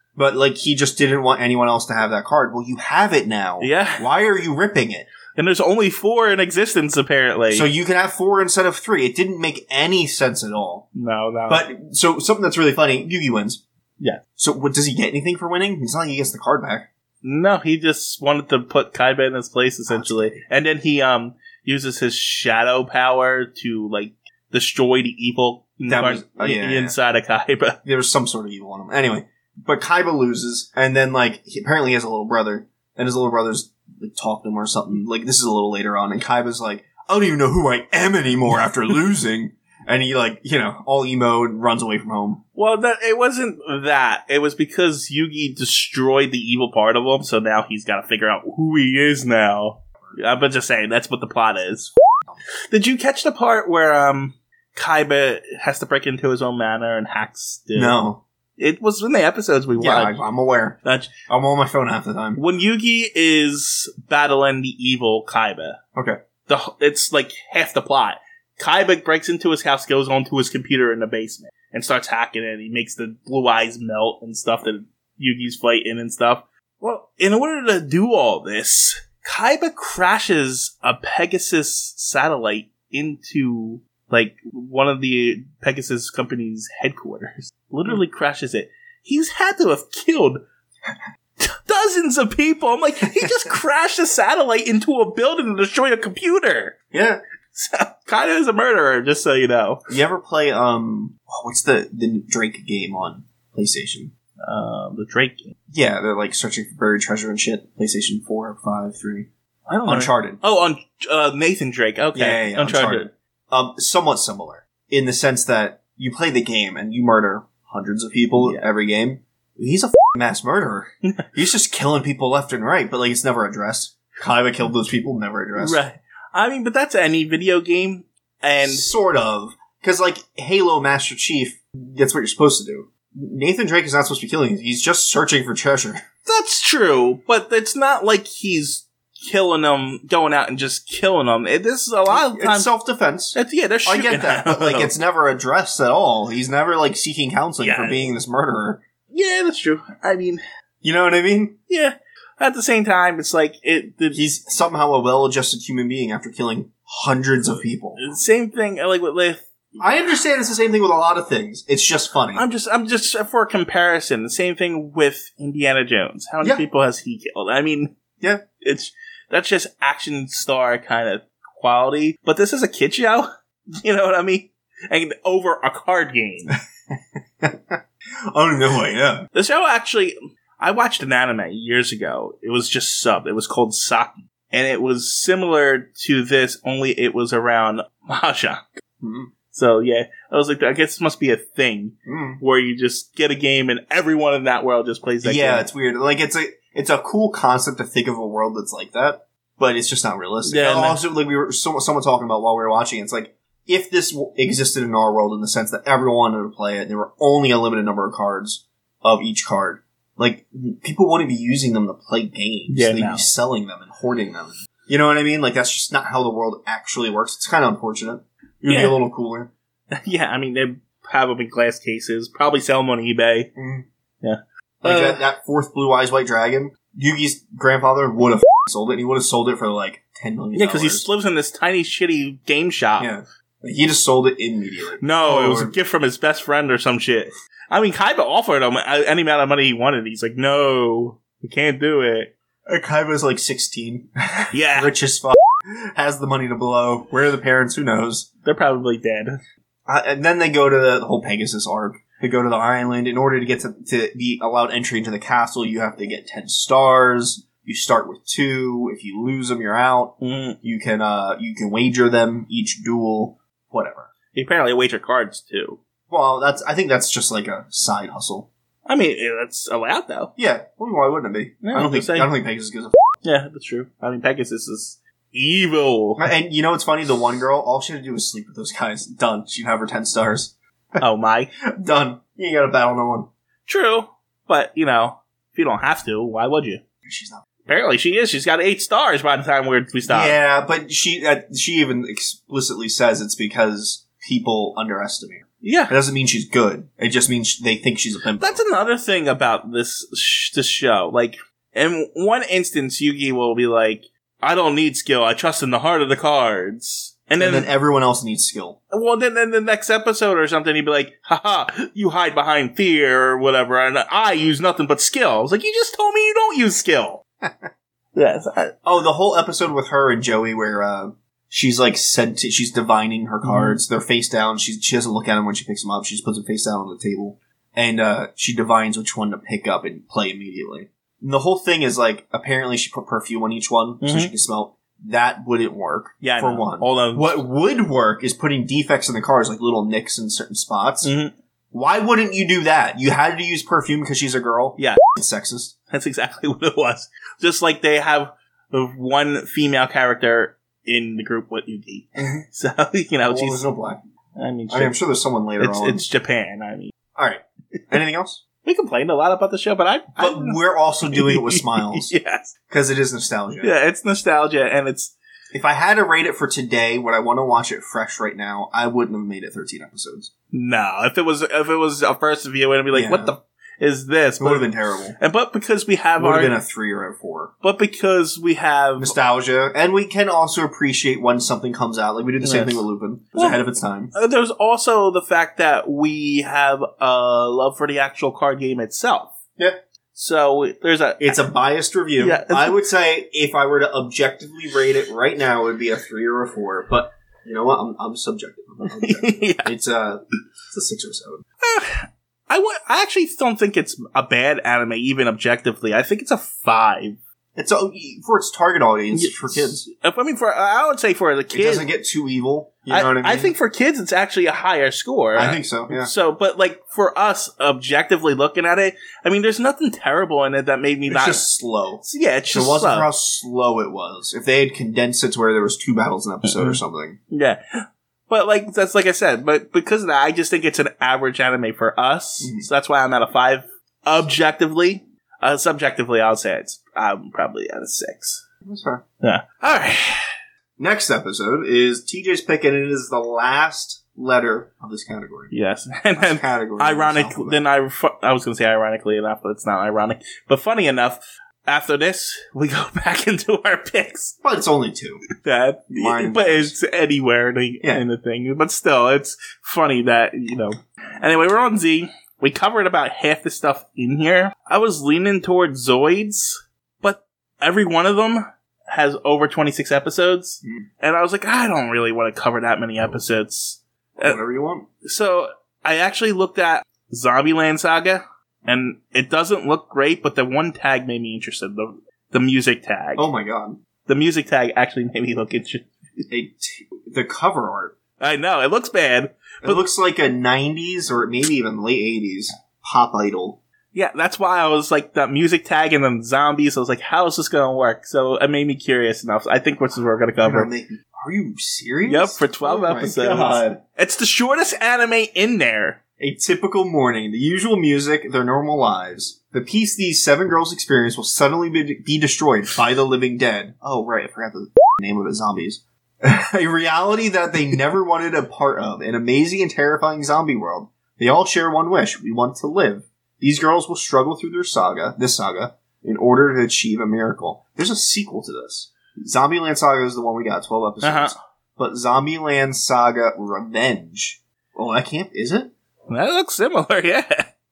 But, like, he just didn't want anyone else to have that card. Well, you have it now. yeah, Why are you ripping it? and there's only four in existence apparently. So you can have four instead of three. It didn't make any sense at all. no, no, But, so something that's really funny, Yugi wins. Uh, Yeah. So what, does he get anything for winning? It's not like he gets the card back. No, he just wanted to put Kaiba in his place essentially. And then he um uses his shadow power to like destroy the evil That was- part- oh, yeah, yeah. inside of Kaiba. there was some sort of evil in him. Anyway, but Kaiba loses, and then like he apparently he has a little brother, and his little brother's like talking to him or something. Like this is a little later on, and Kaiba's like, I don't even know who I am anymore after losing, and he like you know all emo and runs away from home. Well, that it wasn't that. It was because Yugi destroyed the evil part of him, so now he's got to figure out who he is now. I'm just saying that's what the plot is. Did you catch the part where um Kaiba has to break into his own manor and hacks? the- No, it was in the episodes we yeah, I, watched. I'm aware. That's- I'm on my phone half the time. when Yugi is battling the evil Kaiba, Okay. the it's like half the plot. Kaiba breaks into his house, goes onto his computer in the basement, and starts hacking it. He makes the blue eyes melt and stuff that Yugi's fighting and stuff. Well, in order to do all this, Kaiba crashes a Pegasus satellite into like one of the Pegasus company's headquarters. Literally crashes it. He's had to have killed dozens of people. I'm like, he just crashed a satellite into a building and destroyed a computer. Yeah, So, kind of is a murderer, just so you know. you ever play um oh, what's the the Drake game on PlayStation? Um, the Drake game. Yeah, they're like searching for buried treasure and shit. PlayStation four, five, three, I don't know. Uncharted. Oh, on uh, Nathan Drake. Okay, Yeah, yeah, yeah, Uncharted. um, somewhat similar in the sense that you play the game and you murder hundreds of people Yeah. every game. He's a f- mass murderer. He's just killing people left and right, but like it's never addressed. Kaiba killed those people, never addressed. Right. I mean, but that's any video game, and sort of because like Halo Master Chief, that's what you're supposed to do. Nathan Drake is not supposed to be killing. you. He's just searching for treasure. that's true. But it's not like he's killing them, going out and just killing them. It, this is a lot of it's times. self defense. It's, yeah, they're I shooting get that, at but like them. it's never addressed at all. He's never like seeking counseling Yeah. for being this murderer. yeah, that's true. I mean, You know what I mean? yeah. At the same time, it's like it. The, He's somehow a well-adjusted human being after killing hundreds of people. same thing like with, with I understand it's the same thing with a lot of things. It's just funny. I'm just I'm just for comparison the same thing with Indiana Jones how many Yeah. people has he killed I mean Yeah. it's that's just action star kind of quality but this is a kid show you know what I mean and over a card game Oh no, yeah. the show actually I watched an anime years ago it was just sub it was called Saki and it was similar to this only it was around Mahjong Mm-hmm. so yeah I was like I guess this must be a thing where you just get a game and everyone in that world just plays that Yeah, game. it's weird. Like it's a it's a cool concept to think of a world that's like that, but it's just not realistic. Yeah, And and- also, like we were so, someone talking about while we were watching, it's like if this w- existed in our world in the sense that everyone wanted to play it, there were only a limited number of cards. of each card. Like people wouldn't be using them to play games. Yeah, They'd no. be selling them and hoarding them. You know what I mean? Like that's just not how the world actually works. It's kind of unfortunate. It would be Yeah. a little cooler. yeah, I mean, they have them in glass cases, probably sell them on eBay. Like Uh, that, that fourth Blue Eyes White Dragon, Yugi's grandfather would have sold it. and He would have sold it for like ten million. Yeah, because he lives in this tiny, shitty game shop. yeah, Like, he just sold it immediately. No, it was a Or- gift from his best friend or some shit. I mean, Kaiba offered him a- any amount of money he wanted. He's like, no, we can't do it. Kaiba's like sixteen, Yeah, rich as fuck, has the money to blow. Where are the parents? Who knows? they're probably dead. Uh, and then they go to the, the whole Pegasus arc. They go to the island. In order to get to, to be allowed entry into the castle, you have to get ten stars. You start with two. If you lose them, you're out. Mm. You can uh, you can wager them each duel, whatever. He apparently wager cards too. Well, that's I think that's just like a side hustle. I mean, eh, that's allowed though. Yeah, well, why wouldn't it be? No, I I'm don't think just saying. I don't think Pegasus gives a Yeah, that's true. I mean, Pegasus is evil. f- And you know what's funny? The one girl, all she had to do was sleep with those guys. Done. She'd have her ten stars. oh my, Done. You ain't gotta battle no one. true. But you know, if you don't have to, why would you? She's not. Apparently, she is. She's got eight stars by the time we we stop. Yeah, but she uh, she even explicitly says it's because people underestimate her. yeah. It doesn't mean she's good. It just means sh- they think she's a pimp. That's another thing about this sh- this show. Like, in one instance, Yugi will be like, "I don't need skill. I trust in the heart of the cards." And and then, then, everyone else needs skill. well, then, then the next episode or something, he'd be like, "Haha, you hide behind fear or whatever, and I use nothing but skill." I was like, "You just told me you don't use skill." yes, I, Oh, the whole episode with her and Joey where uh, she's like said to, she's divining Mm-hmm. her cards. They're face down. She she doesn't look at them when she picks them up. She just puts them face down on the table, and uh, she divines which one to pick up and play immediately. And the whole thing is like apparently she put perfume on each one so Mhm. she can smell. That wouldn't work. yeah, I for know. one. Although, What would work is putting defects in the cars, like little nicks in certain spots. Mhm. Why wouldn't you do that? You had to use perfume because she's a girl. Yeah. It's sexist. That's exactly what it was. Just like they have the one female character in the group with Yugi. So, you know, well, she's. there's no black. I mean, I shit. mean, I'm sure there's someone later it's, on. it's Japan. I mean, All right. Anything else? we complained a lot about the show, but I. I But we're also doing it with smiles yes. because it is nostalgia. Yeah, it's nostalgia, and it's If I had to rate it for today, would I want to watch it fresh right now? I wouldn't have made it 13 episodes. no. If it was, if it was a first view, it'd be like, Yeah. what the f- is this? It would have But- been terrible. and but because we It have would our, have been a three or a four. but because we have, Nostalgia, and we can also appreciate when something comes out. Like we did the same Yes. thing with Lupin. It was Well- ahead of its time. uh, there's also the fact that we have a love for the actual card game itself. Yeah. So there's a It's a biased review. Yeah. I would say if I were to objectively rate it right now, it would be a three or a four. But you know what? I'm, I'm subjective. I'm not objective. yeah. it's a it's a six or seven. I wa- I actually don't think it's a bad anime, even objectively. I think it's a five. It's a, for its target audience for kids. If- I mean, for I would say for the It kids, doesn't get too evil. You know I, what I mean? I think for kids, it's actually a higher score. I think so. Yeah. So, but like for us, objectively looking at it, I mean, there's nothing terrible in it that made me It's not. just slow. yeah, it's If It just wasn't slow. for how slow it was. If they had condensed it to where there was two battles an episode or something, yeah, but like that's like I said, but because of that, I just think it's an average anime for us. Mhm. So that's why I'm at a five objectively. Uh, subjectively, I'll say it's I'm probably at a six. that's fair. All right. Next episode is TJ's pick, and it is the last letter of this category. Yes, and Last then category. of this ironic. alphabet. Then I fu- I was going to say ironically enough, but it's not ironic. But funny enough, after this, we go back into our picks. but it's only two. That, Mine but it's anywhere in the, Yeah. in the thing. But still, it's funny that you know. Anyway, we're on Z. We covered about half the stuff in here. I was leaning towards Zoids, but every one of them has over twenty six episodes, Mm. and I was like, I don't really want to cover that many episodes. Uh, Whatever you want. So I actually looked at Zombieland Saga, and it doesn't look great, but the one tag made me interested. The the music tag. Oh my god! The music tag actually made me look interested. A t- the cover art. I know it looks bad. It But- looks like a '90s or maybe even late '80s pop idol. Yeah, that's why I was like that music tag and then zombies. I was like, how is this going to work? So it made me curious enough. I think this is what we're going to Are cover. they- are you serious? Oh Yep, for 12 my episodes. It's the shortest anime in there. A typical morning, the usual music, their normal lives. The peace these seven girls experience will suddenly be, be destroyed by the living dead. Oh, right, I forgot the name of it zombies. a reality that they never wanted a part of, an amazing and terrifying zombie world. They all share one wish we want to live. These girls will struggle through their saga, this saga, in order to achieve a miracle. There's a sequel to this. Zombieland Saga is the one we got, 12 episodes. But Zombieland Saga Revenge. Oh, that can't, is it? That looks similar, yeah.